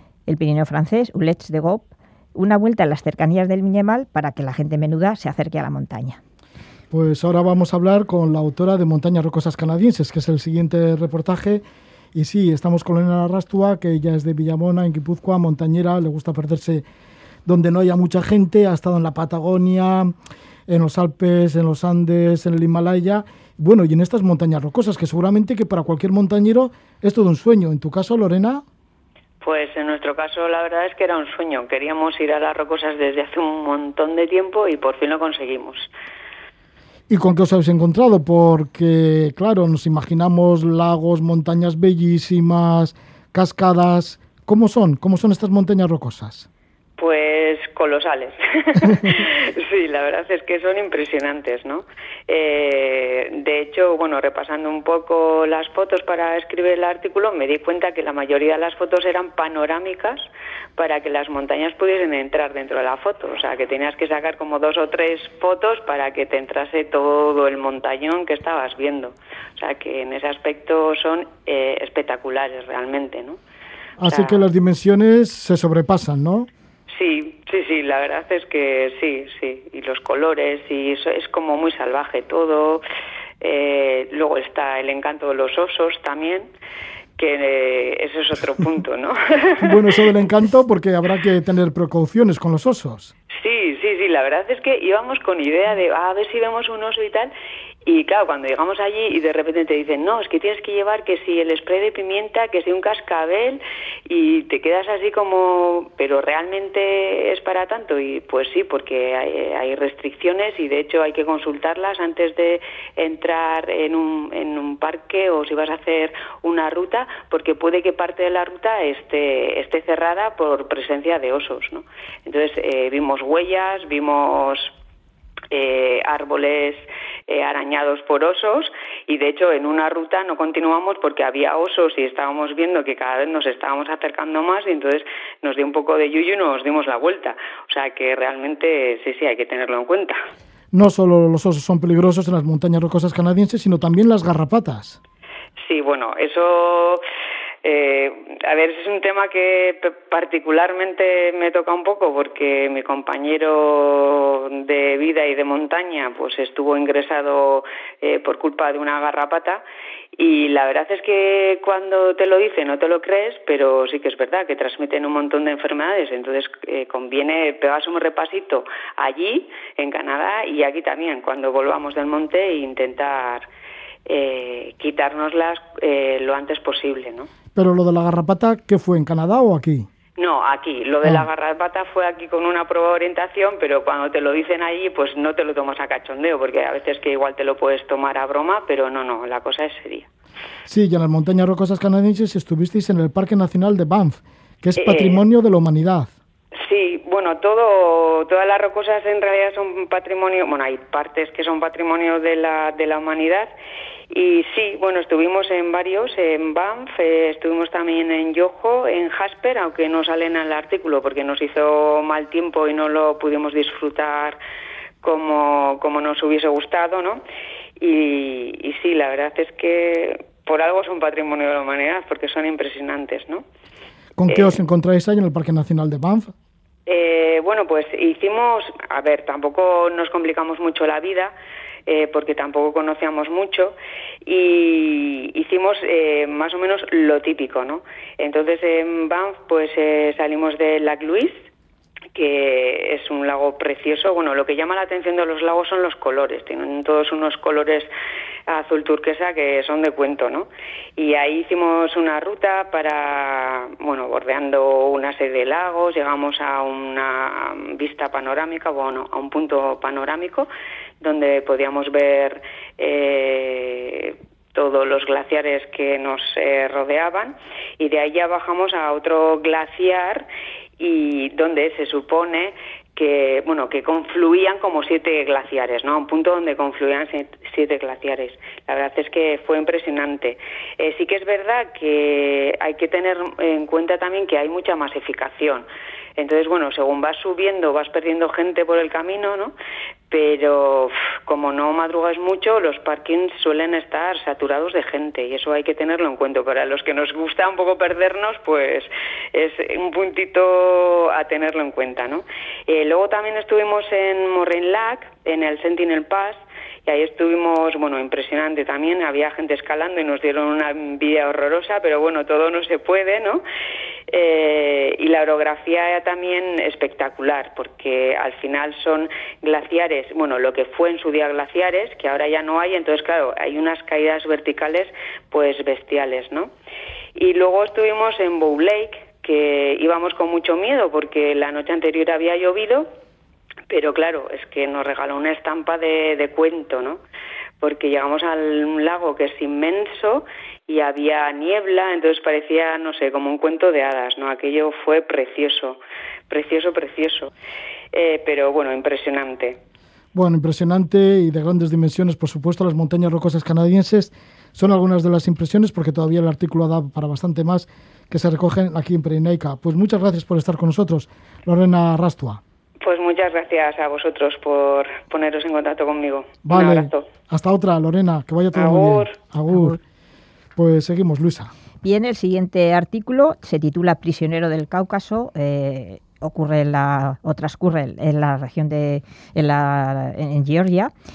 el Pirineo francés, Ulets de Gop, una vuelta en las cercanías del Miñemal para que la gente menuda se acerque a la montaña. Pues ahora vamos a hablar con la autora de Montañas Rocosas Canadienses, que es el siguiente reportaje. Y sí, estamos con Elena Rastua, que ella es de Villamona, en Guipúzcoa, montañera, le gusta perderse donde no haya mucha gente, ha estado en la Patagonia, en los Alpes, en los Andes, en el Himalaya, bueno, y en estas montañas rocosas, que seguramente que para cualquier montañero es todo un sueño. En tu caso, Lorena. Pues en nuestro caso la verdad es que era un sueño. Queríamos ir a las rocosas desde hace un montón de tiempo y por fin lo conseguimos. ¿Y con qué os habéis encontrado? Porque, claro, nos imaginamos lagos, montañas bellísimas, cascadas. ¿Cómo son? ¿Cómo son estas montañas rocosas? Pues colosales. sí, la verdad es que son impresionantes, ¿no? Eh, de hecho, bueno, repasando un poco las fotos para escribir el artículo, me di cuenta que la mayoría de las fotos eran panorámicas para que las montañas pudiesen entrar dentro de la foto. O sea, que tenías que sacar como dos o tres fotos para que te entrase todo el montañón que estabas viendo. O sea, que en ese aspecto son eh, espectaculares realmente, ¿no? Así que las dimensiones se sobrepasan, ¿no? Sí, sí, sí, la verdad es que sí, sí. Y los colores, y eso es como muy salvaje todo. Eh, luego está el encanto de los osos también, que eh, eso es otro punto, ¿no? bueno, eso del encanto porque habrá que tener precauciones con los osos. Sí, sí, sí, la verdad es que íbamos con idea de ah, a ver si vemos un oso y tal, y claro, cuando llegamos allí y de repente te dicen, no, es que tienes que llevar que si el spray de pimienta, que si un cascabel, y te quedas así como, pero realmente es para tanto. Y pues sí, porque hay, restricciones y de hecho hay que consultarlas antes de entrar en un, en un parque o si vas a hacer una ruta, porque puede que parte de la ruta esté, esté cerrada por presencia de osos. ¿no? Entonces eh, vimos huellas, vimos eh, árboles eh, arañados por osos y de hecho en una ruta no continuamos porque había osos y estábamos viendo que cada vez nos estábamos acercando más y entonces nos dio un poco de yuyu y nos dimos la vuelta. O sea que realmente sí, sí, hay que tenerlo en cuenta. No solo los osos son peligrosos en las montañas rocosas canadienses, sino también las garrapatas. Sí, bueno, eso eh, a ver, es un tema que particularmente me toca un poco porque mi compañero de vida y de montaña pues estuvo ingresado eh, por culpa de una garrapata y la verdad es que cuando te lo dicen no te lo crees, pero sí que es verdad que transmiten un montón de enfermedades, entonces eh, conviene pegarse un repasito allí, en Canadá, y aquí también, cuando volvamos del monte e intentar eh, quitárnoslas eh, lo antes posible, ¿no? Pero lo de la garrapata, ¿qué fue en Canadá o aquí? No, aquí. Lo de la ah. garrapata fue aquí con una prueba de orientación, pero cuando te lo dicen allí, pues no te lo tomas a cachondeo, porque a veces que igual te lo puedes tomar a broma, pero no, no, la cosa es seria. Sí, y en las montañas rocosas canadienses estuvisteis en el Parque Nacional de Banff, que es eh, patrimonio de la humanidad. Sí, bueno, todo, todas las rocosas en realidad son patrimonio, bueno, hay partes que son patrimonio de la, de la humanidad y sí, bueno, estuvimos en varios, en Banff, eh, estuvimos también en Yoho, en Jasper, aunque no salen al artículo porque nos hizo mal tiempo y no lo pudimos disfrutar como, como nos hubiese gustado, ¿no? Y, y sí, la verdad es que por algo son patrimonio de la humanidad, porque son impresionantes, ¿no? ¿Con qué os encontráis ahí en el Parque Nacional de Banff? Eh, bueno, pues hicimos, a ver, tampoco nos complicamos mucho la vida, eh, porque tampoco conocíamos mucho y hicimos eh, más o menos lo típico, ¿no? Entonces en Banff pues eh, salimos de Lac Louise, que es un lago precioso. Bueno, lo que llama la atención de los lagos son los colores. Tienen todos unos colores azul turquesa que son de cuento, ¿no? Y ahí hicimos una ruta para, bueno, bordeando una serie de lagos, llegamos a una vista panorámica, bueno, a un punto panorámico donde podíamos ver eh, todos los glaciares que nos eh, rodeaban y de ahí ya bajamos a otro glaciar y donde se supone que bueno que confluían como siete glaciares, ¿no? Un punto donde confluían siete glaciares. La verdad es que fue impresionante. Eh, sí que es verdad que hay que tener en cuenta también que hay mucha masificación. Entonces, bueno, según vas subiendo, vas perdiendo gente por el camino, ¿no? Pero como no madrugas mucho, los parkings suelen estar saturados de gente y eso hay que tenerlo en cuenta. Para los que nos gusta un poco perdernos, pues es un puntito a tenerlo en cuenta, ¿no? Eh, luego también estuvimos en Moraine Lac, en el Sentinel Pass, y ahí estuvimos, bueno, impresionante también, había gente escalando y nos dieron una envidia horrorosa, pero bueno, todo no se puede, ¿no? Eh, y la orografía también espectacular, porque al final son glaciares, bueno, lo que fue en su día glaciares, que ahora ya no hay, entonces claro, hay unas caídas verticales pues bestiales, ¿no? Y luego estuvimos en Bow Lake, que íbamos con mucho miedo porque la noche anterior había llovido pero claro, es que nos regaló una estampa de cuento, ¿no? Porque llegamos al lago que es inmenso y había niebla, entonces parecía, no sé, como un cuento de hadas, ¿no? Aquello fue precioso, precioso, precioso, eh, pero bueno, impresionante. Bueno, impresionante y de grandes dimensiones, por supuesto, las montañas rocosas canadienses son algunas de las impresiones porque todavía el artículo da para bastante más que se recogen aquí en Perineica. Pues muchas gracias por estar con nosotros, Lorena Rastua. Pues muchas gracias a vosotros por poneros en contacto conmigo. Vale. Un abrazo. Hasta otra, Lorena. Que vaya todo muy Agur. bien. Agur. Pues seguimos, Luisa. Bien, el siguiente artículo se titula Prisionero del Cáucaso. eh, ocurre en la, o transcurre en la región de en, la, en Georgia